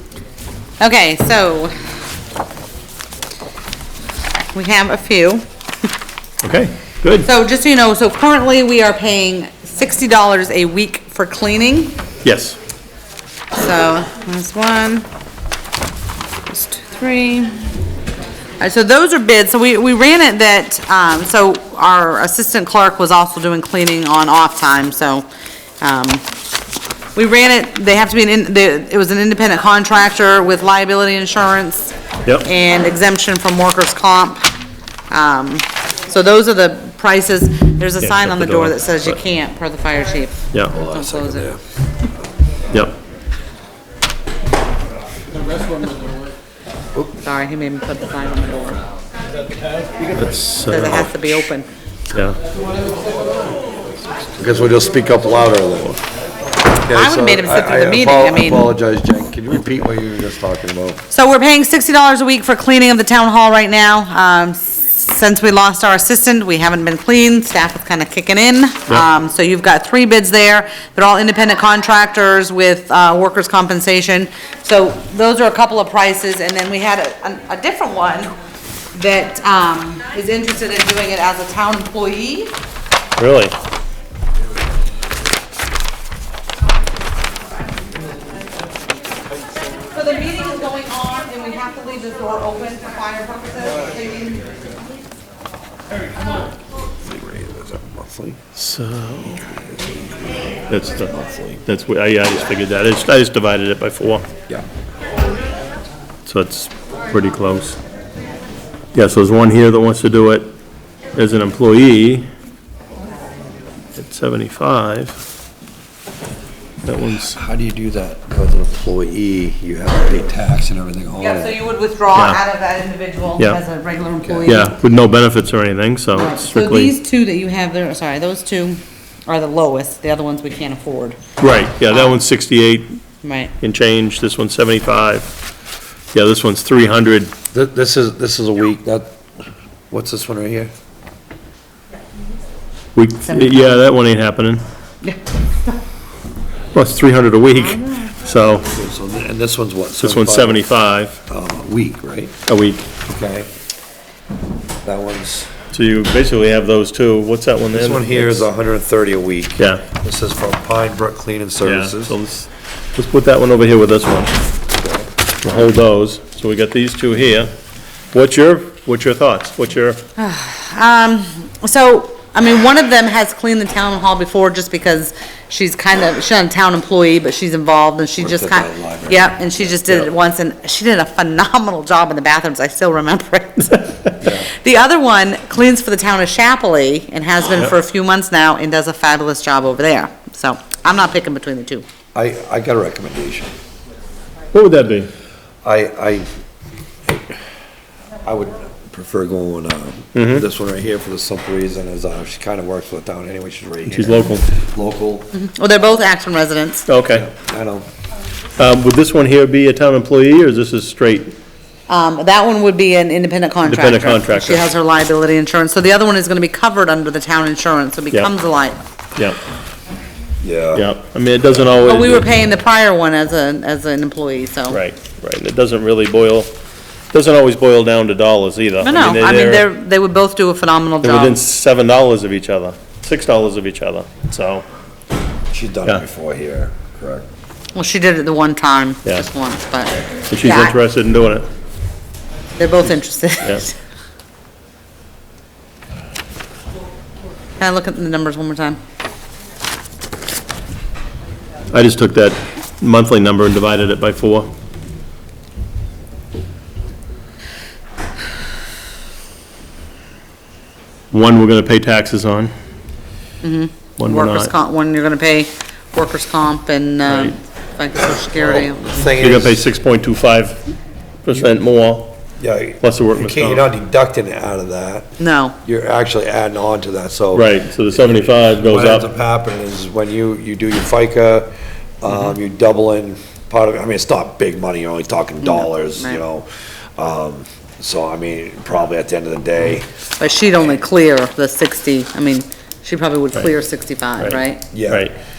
Okay, so we have a few. Okay, good. So just so you know, so currently we are paying sixty dollars a week for cleaning. Yes. So there's one, there's two, three. All right, so those are bids. So we, we ran it that, um, so our assistant clerk was also doing cleaning on off time, so, um, we ran it, they have to be an, in- the- it was an independent contractor with liability insurance. Yep. And exemption from workers' comp. Um, so those are the prices. There's a Yeah, sign shut on the the door door, that says you but- can't, per the fire chief. Yeah, Don't close it. yep. Sorry, he made me put the sign on the door. That's, Says it uh, has to be open. yeah. I guess we'll just speak up louder a little. I would've made him sit through the meeting, I mean- I apologize, Jen, can you repeat what you were just talking about? So we're paying sixty dollars a week for cleaning of the town hall right now. Um, since we lost our assistant, we haven't been clean, staff is kinda kicking in. Yeah. Um, so you've got three bids there. They're all independent contractors with, uh, workers' compensation. So those are a couple of prices, and then we had a, a- a different one that, um, is interested in doing it as a town employee. Really? So the meeting is going on, and we have to leave this door open for fire purposes. so you- So, that's, the- that's, what- I I just figured that. I just- I just divided it by four, Yeah. so it's pretty close. Yeah, so there's one here that wants to do it as an employee at 75. That one's, How do you do that? As an employee, you have to pay tax and everything on Yeah, so it. you would withdraw Yeah. out of that individual Yeah. as a regular employee? yeah, with no benefits or anything, so Right. it's So strictly. these two that you have there, sorry, those two are the lowest, the other ones we can't afford, Right, yeah, that one's 68 right? and change, this one's 75. Yeah, this one's 300, Th- This is, this is a week, that, what's this one right here? we, yeah, that one ain't happening. Well, it's 300 a week, so Okay, so th- And this one's what? this one's 75 Uh, A week, right? a week. Okay. That one's, So you basically have those two, what's that one there? this one here is hundred and thirty a week. Yeah. This is from Pine Brook Cleaning Yeah, Services. so let's, let's put that one over here with this one. We'll hold those, so we got these two here. What's your, what's your thoughts? What's your, Um, so, I mean, one of them has cleaned the town hall before just because she's kind of, she's not a town employee, but she's involved and she just at that kind of. library. Yep, and she just did Yeah. it once and she did a phenomenal job in the bathrooms. I still remember it. The other one cleans for the town of Chapley and has been for a few months now and does a fabulous job over there. So I'm not picking between the two. I, I got a recommendation. what would that be? I, I, I would prefer going, um, Mm-hmm. this one right here for the simple reason is, uh, she kinda works for the town anyway, she's right here. She's local. Local, Well, they're both Acton residents. Okay. I know, Um, would this one here be a town employee, or is this a straight? Um, that one would be an independent contractor. Independent contractor. She has her liability insurance, so the other one is gonna be covered under the town insurance, so it becomes a li, Yeah, yeah. yeah. I mean, it doesn't always. but we were paying the prior one as a, as an employee, so. Right, right. and It doesn't really boil, doesn't always boil down to dollars either. But no, I mean, they're, they would both do a phenomenal They're within job. seven dollars of each other, six dollars of each other, so, She's done Yeah. it before here, correct? Well, she did it the one time, Yeah. just once, but if she's Yeah. interested in doing it. they're both interested. Yeah. Can I look at the numbers one more time? I just took that monthly number and divided it by four. One we're gonna pay taxes on. Mm-hmm. One we're Workers' not. comp, one you're gonna pay workers' comp and, uh, Right. like social security. The Thing You're gonna pay is, six point two five percent more. yeah, you plus the workman's can't, you're not deducting it out of that, No, you're actually adding on to that, so. Right, so the seventy-five goes What ends up up. happening is when you, you do your FICA, um, you double in part of, it. I mean, it's not big money, you're only talking dollars, right. you know? Um, so I mean, probably at the end of the day, but she'd only clear the sixty, I mean, she probably would clear sixty-five, Right. right? yeah. Right.